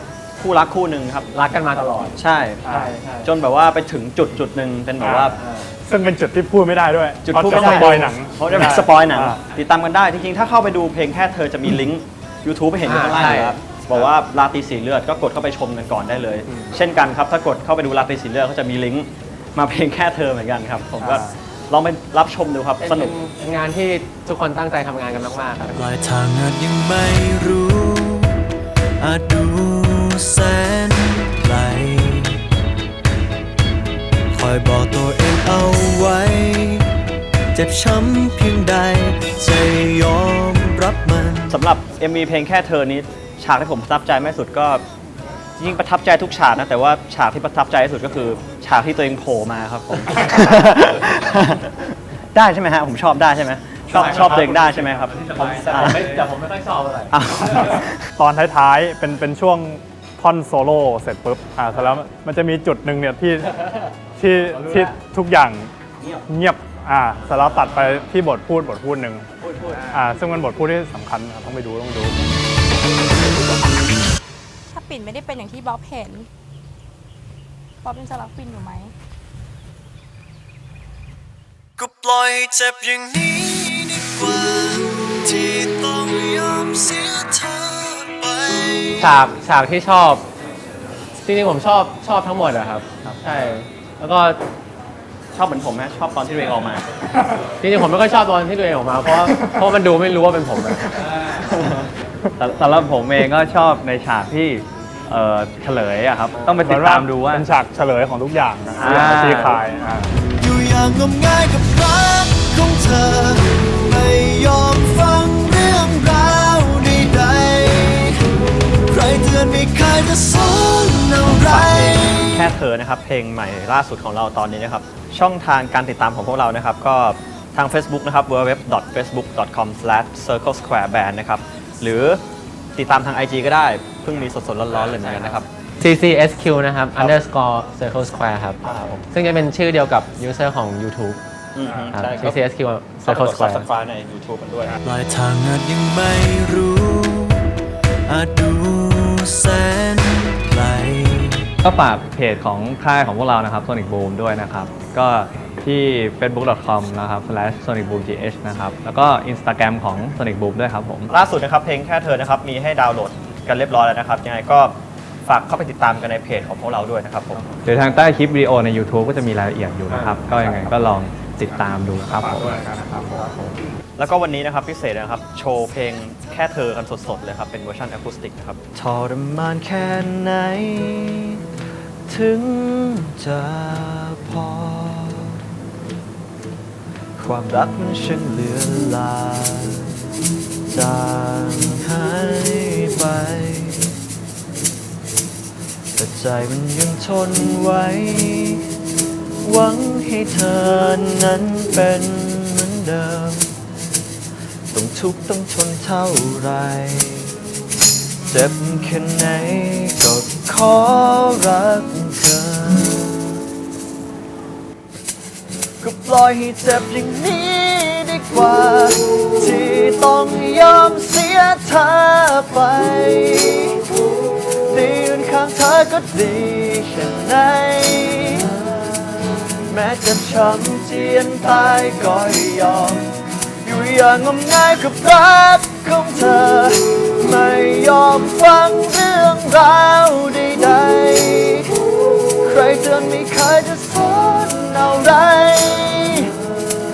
คู่รักคู่หนึ่งครับ รักกันมาตลอด ใช่จนแบบว่าไปถึงจุดจุดหนึ่งเป็นแบบว่า ซึ่งเป็นจุดที่พูดไม่ได้ด้วยจุดเพราะพูดจะไม่ได้สปอยหนัง เพราะจะเป็นสปอยหนังอ่า ติดตามกันได้ จริงๆ ถ้าเข้าไปดูเพลงแค่เธอจะมีลิงก์ YouTube ไปเห็นอยู่ข้างล่างอ่าใช่เลยครับบอกว่าลาตรีสีเลือดก็กดเข้าไปชมกันก่อนได้เลย เช่นกันครับ ถ้ากดเข้าไปดูลาตรีสีเลือดก็จะมีลิงก์มาเพลงแค่เธอเหมือนกันครับ ผมก็ ลองไปรับชมดูครับ สนุก เป็นงานที่ทุกคนตั้งใจทำงานกันมากๆครับ ปลายทางอาจยังไม่รู้ อาจดูแสนไกล คอยบอกตัวเองเอาไว้ เจ็บช้ำเพียงใดจะยอมรับมัน สำหรับ MV เพลงแค่เธอนี้ ฉากที่ผมประทับใจมากที่สุดก็ จริงๆประทับใจทุกฉากนะ แต่ว่าฉากที่ประทับใจที่สุดก็คือ ฉากที่ตัวเองโผล่มาครับผม ได้ใช่ไหมฮะผมชอบได้ใช่ไหมชอบชอบตัวเองได้ใช่ไหมครับแต่ผมไม่ค่อยชอบอะไรอ้าวตอนท้ายๆเป็นเป็นช่วงท่อนโซโล่เสร็จปุ๊บอ่าเสร็จแล้วมันจะมีจุดหนึ่งเนี่ยที่ที่ที่ทุกอย่างเงียบอ่าเสร็จแล้วตัดไปที่บทพูดบทพูดหนึ่งอ่าซึ่งเป็นบทพูดที่สำคัญนะครับต้องไปดูต้องไปดูถ้า ปิ่นไม่ได้เป็นอย่างที่บ๊อบเห็น บ๊อบยังจะรักปิ่นอยู่ไหมก็ปล่อยให้เจ็บอย่างนี้ดีกว่าที่ต้องยอมเสียเธอไปฉากฉากที่ชอบจริงๆผมชอบชอบทั้งหมดอะครับ ใช่ แล้วก็ชอบเหมือนผมไหมชอบตอนที่ตัวเองออกมา จริงๆผมไม่ค่อยชอบตอนที่ตัวเองออกมา เพราะเพราะมันดูไม่รู้ว่าเป็นผมอะ สำสำหรับผมเองก็ชอบในฉากที่ เอ่อเฉลยอะครับ ต้องไปติดตามดูว่า เป็นฉากเฉลยของทุกอย่างนะอ่าที่คลายอ่าอยู่อย่างงมงายกับรักของเธอ ไม่ยอมฟังเรื่องราวใดๆใครเตือนไม่เคยจะสอนอะไร แค่เธอนะครับ เพลงใหม่ล่าสุดของเราตอนนี้นะครับ ช่องทางการติดตามของพวกเรานะครับ ก็ทาง Facebook นะครับ www.facebook.com/circlesquareband นะครับ หรือ ติดตามทาง IG ก็ได้ เพิ่งมีสดๆ ร้อนๆ เลยเหมือนกันนะครับ CCSQ นะครับ underscore circle square ครับ ซึ่งจะเป็นชื่อเดียวกับ user ของ YouTube อืมครับ ใช่ครับ CCSQ เข้าไป circle กด square subscribe ใน YouTube กันด้วยปลายทางอาจยังไม่รู้ อาจดูแสนไกล ก็ฝากเพจของค่ายของพวกเรานะครับ Sonic Boom ด้วยนะครับ ก็ ที่ facebook.com นะครับ /sonicboomgh นะครับ แล้วก็ Instagram ของ Sonic Boom ด้วยครับผม ล่าสุดนะครับเพลงแค่เธอนะครับมีให้ดาวน์โหลดกันเรียบร้อยแล้วนะครับยังไงก็ฝากเข้าไปติดตามกันในเพจของพวกเราด้วยนะครับผมหรือทางใต้คลิปวิดีโอใน YouTube ก็จะมีรายละเอียดอยู่นะครับ ก็ยังไงก็ลองติดตามดูครับผม แล้วก็วันนี้นะครับพิเศษนะครับ โชว์เพลงแค่เธอกันสดๆเลยครับ เป็นเวอร์ชันอะคูสติกนะครับ ทรมานแค่ไหน ถึงจะพอ ความรักมันช่างเหลือลาจางหายไป แต่ใจมันยังทนไว้ หวังให้เธอนั้นเป็นเหมือนเดิม ต้องทุกข์ต้องทนเท่าไร เจ็บแค่ไหนก็ขอรัก ล่อยให้เจ็บอย่างนี้ดีกว่า ที่ต้องยอมเสียเธอไปได้ยืนข้างเธอก็ดีแค่ไหน แม้จะช้ำเจียนตายก็ยอม อยู่อย่างงมงายกับรักของเธอ ไม่ยอมฟังเรื่องราวใดๆใครเตือนไม่เคยจะสอนอะไร